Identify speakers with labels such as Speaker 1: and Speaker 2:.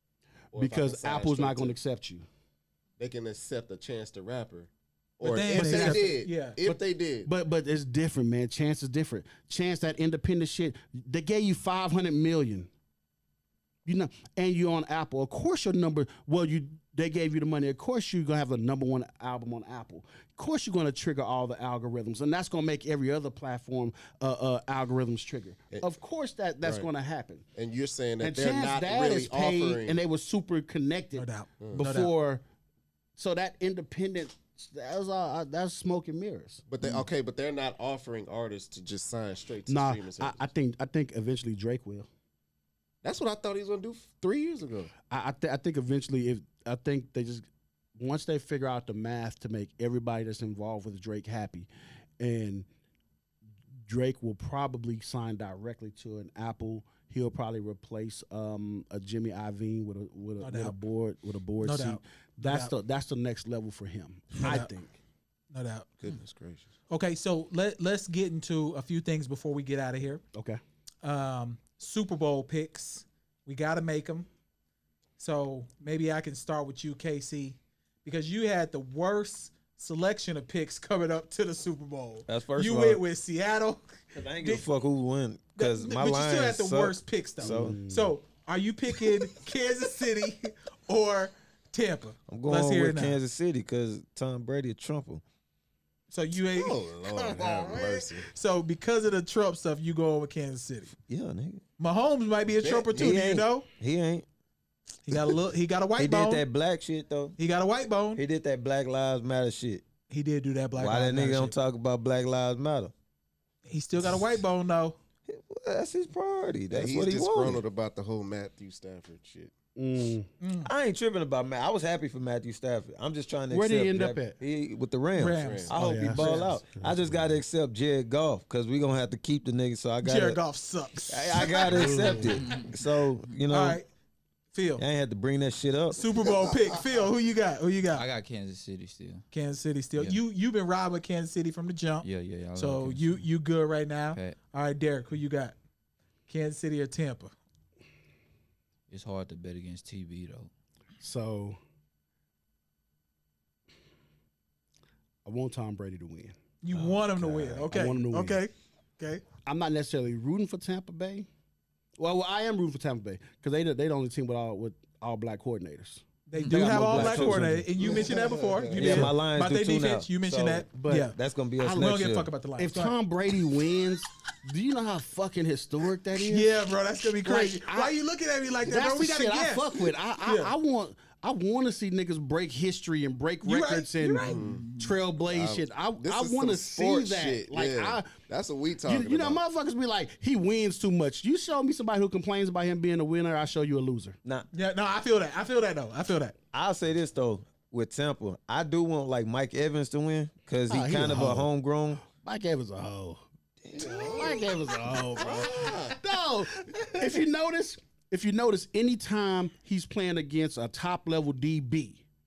Speaker 1: Or if I can
Speaker 2: because
Speaker 1: sign
Speaker 2: Apple's not
Speaker 1: straight
Speaker 2: going to accept you.
Speaker 1: They can accept a chance to rapper. Or
Speaker 3: they
Speaker 1: if
Speaker 3: ain't
Speaker 1: they
Speaker 3: accept it.
Speaker 1: did,
Speaker 3: Yeah.
Speaker 1: if they did,
Speaker 2: But but it's different, man. Chance is different. Chance that independent shit. They gave you five hundred million. You know, and you're on Apple. Of course, your number. Well, you they gave you the money. Of course, you're gonna have the number one album on Apple. Of course, you're gonna trigger all the algorithms, and that's gonna make every other platform uh, uh, algorithms trigger. of course, that that's
Speaker 1: Eh. Right.
Speaker 2: gonna happen.
Speaker 1: and you're saying that
Speaker 2: And
Speaker 1: they're
Speaker 2: Chance
Speaker 1: not
Speaker 2: dad
Speaker 1: really
Speaker 2: is paid,
Speaker 1: offering.
Speaker 2: and they were super connected
Speaker 3: No doubt. doubt.
Speaker 2: before. So that independent, that was all. that's smoke and mirrors.
Speaker 1: but they okay, but they're not offering artists to just sign straight to
Speaker 2: Nah,
Speaker 1: streaming
Speaker 2: I,
Speaker 1: services.
Speaker 2: I think I think eventually Drake will.
Speaker 1: That's what I thought he was gonna do f- three years ago.
Speaker 2: I I, th- I think eventually if I think they just once they figure out the math to make everybody that's involved with Drake happy, and Drake will probably sign directly to an Apple. He'll probably replace um, a Jimmy Iovine with a with a,
Speaker 3: No
Speaker 2: with a
Speaker 3: doubt.
Speaker 2: board with a board
Speaker 3: No
Speaker 2: seat.
Speaker 3: doubt. No
Speaker 2: That's
Speaker 3: doubt.
Speaker 2: the that's the next level for him.
Speaker 3: No
Speaker 2: I
Speaker 3: doubt.
Speaker 2: think.
Speaker 3: No doubt.
Speaker 1: Goodness gracious.
Speaker 3: Okay, so let let's get into a few things before we get out of here.
Speaker 2: Okay.
Speaker 3: Um, Super Bowl picks. We got to make them. So maybe I can start with you, KC, because you had the worst selection of picks coming up to the Super Bowl.
Speaker 4: That's first
Speaker 3: You
Speaker 4: of all.
Speaker 3: went with Seattle.
Speaker 4: I ain't give a fuck who won because
Speaker 3: Th-
Speaker 4: my
Speaker 3: but you still had
Speaker 4: Lions
Speaker 3: the
Speaker 4: suck.
Speaker 3: worst picks though. So,
Speaker 4: So-
Speaker 3: are you picking Kansas City or Tampa?
Speaker 4: I'm going with Kansas City because Tom Brady a trumper.
Speaker 3: So you ain't.
Speaker 1: Oh Lord, have mercy.
Speaker 3: So because of the Trump stuff, you going with Kansas City.
Speaker 4: Yeah, nigga.
Speaker 3: Mahomes might be a Trumper too.
Speaker 4: He
Speaker 3: Do you
Speaker 4: ain't.
Speaker 3: know?
Speaker 4: He ain't.
Speaker 3: He got a little. He got a white
Speaker 4: He
Speaker 3: bone.
Speaker 4: did that black shit though.
Speaker 3: He got a white bone.
Speaker 4: He did that Black Lives Matter shit.
Speaker 3: He did do that black.
Speaker 4: Why
Speaker 3: Lives
Speaker 4: that nigga
Speaker 3: Matter
Speaker 4: don't
Speaker 3: shit.
Speaker 4: talk about Black Lives Matter?
Speaker 3: He still got a white bone though.
Speaker 4: That's his priority. That's
Speaker 1: He's
Speaker 4: what he
Speaker 1: disgruntled
Speaker 4: wanted.
Speaker 1: about the whole Matthew Stafford shit.
Speaker 2: Mm.
Speaker 4: I ain't tripping about Matt. I was happy for Matthew Stafford. I'm just trying to.
Speaker 2: Where did he
Speaker 4: accept
Speaker 2: end
Speaker 4: that-
Speaker 2: up at?
Speaker 4: He with the Rams.
Speaker 3: Rams.
Speaker 4: I hope
Speaker 2: Oh, yeah.
Speaker 4: he ball
Speaker 2: Rams.
Speaker 4: out. I just gotta accept Jared Goff because we gonna have to keep the nigga. So I got.
Speaker 3: Jared
Speaker 4: to
Speaker 3: Goff sucks.
Speaker 4: I, I gotta accept it. So you know,
Speaker 3: All right, Phil.
Speaker 4: I ain't had to bring that shit up.
Speaker 3: Super Bowl pick. Phil, who you got? Who you got?
Speaker 5: I got Kansas City still.
Speaker 3: Kansas City still.
Speaker 5: Yeah.
Speaker 3: You you've been riding with Kansas City from the jump.
Speaker 5: Yeah, yeah, yeah. I love
Speaker 3: So
Speaker 5: Kansas
Speaker 3: you
Speaker 5: City.
Speaker 3: you good right now?
Speaker 5: Pat,
Speaker 3: All right, Derek, who you got? Kansas City or Tampa?
Speaker 5: it's hard to bet against TB though.
Speaker 2: So I want Tom Brady to win.
Speaker 3: You want him to win. Okay.
Speaker 2: Uh, want 'em to win.
Speaker 3: Okay. Okay.
Speaker 2: I'm not necessarily rooting for Tampa Bay. Well, well, I am rooting for Tampa Bay because they the- they the only team with all with all black coordinators.
Speaker 3: They
Speaker 4: Mm-hmm.
Speaker 3: do
Speaker 2: got
Speaker 3: have
Speaker 2: more
Speaker 3: all
Speaker 2: black
Speaker 3: black
Speaker 2: coaches.
Speaker 3: coordinator, and you mentioned that before. You
Speaker 4: Yeah,
Speaker 3: did.
Speaker 4: my Lions
Speaker 3: about
Speaker 4: do
Speaker 3: their
Speaker 4: too
Speaker 3: defense.
Speaker 4: now.
Speaker 3: You mentioned
Speaker 4: So,
Speaker 3: that.
Speaker 2: but
Speaker 3: yeah.
Speaker 4: That's gonna be
Speaker 3: I
Speaker 4: us
Speaker 3: don't
Speaker 4: next
Speaker 3: give a
Speaker 4: year.
Speaker 3: fuck about the Lions.
Speaker 2: If
Speaker 3: Go ahead.
Speaker 2: Tom Brady wins, do you know how fucking historic that is?
Speaker 3: Yeah, bro, that's gonna be crazy.
Speaker 2: I-
Speaker 3: Why you looking at me like that,
Speaker 2: that's
Speaker 3: bro? We
Speaker 2: the
Speaker 3: gotta
Speaker 2: shit
Speaker 3: guess.
Speaker 2: I fuck with. I I,
Speaker 3: Yeah.
Speaker 2: I want I want to see niggas break history and break
Speaker 3: You right,
Speaker 2: records
Speaker 3: you
Speaker 2: and mm.
Speaker 3: right.
Speaker 2: trailblaze shit. I
Speaker 1: Uh, This
Speaker 2: I
Speaker 1: is
Speaker 2: want
Speaker 1: some
Speaker 2: to see
Speaker 1: sports
Speaker 2: that.
Speaker 1: shit,
Speaker 2: Like
Speaker 1: yeah.
Speaker 2: I.
Speaker 1: that's what we talking
Speaker 2: You, you know,
Speaker 1: about.
Speaker 2: motherfuckers be like, he wins too much. You show me somebody who complains about him being a winner, I show you a loser.
Speaker 4: Now
Speaker 3: Yeah, no, I feel that. I feel that though. I feel that.
Speaker 4: I'll say this though with Temple, I do want like Mike Evans to win because he
Speaker 2: Oh, he
Speaker 4: kind
Speaker 2: a
Speaker 4: of
Speaker 2: hoe.
Speaker 4: a homegrown.
Speaker 2: Mike Evans a hoe. Mike Evans a hoe, bro. no, if you notice, if you notice, anytime he's playing against a top level DB,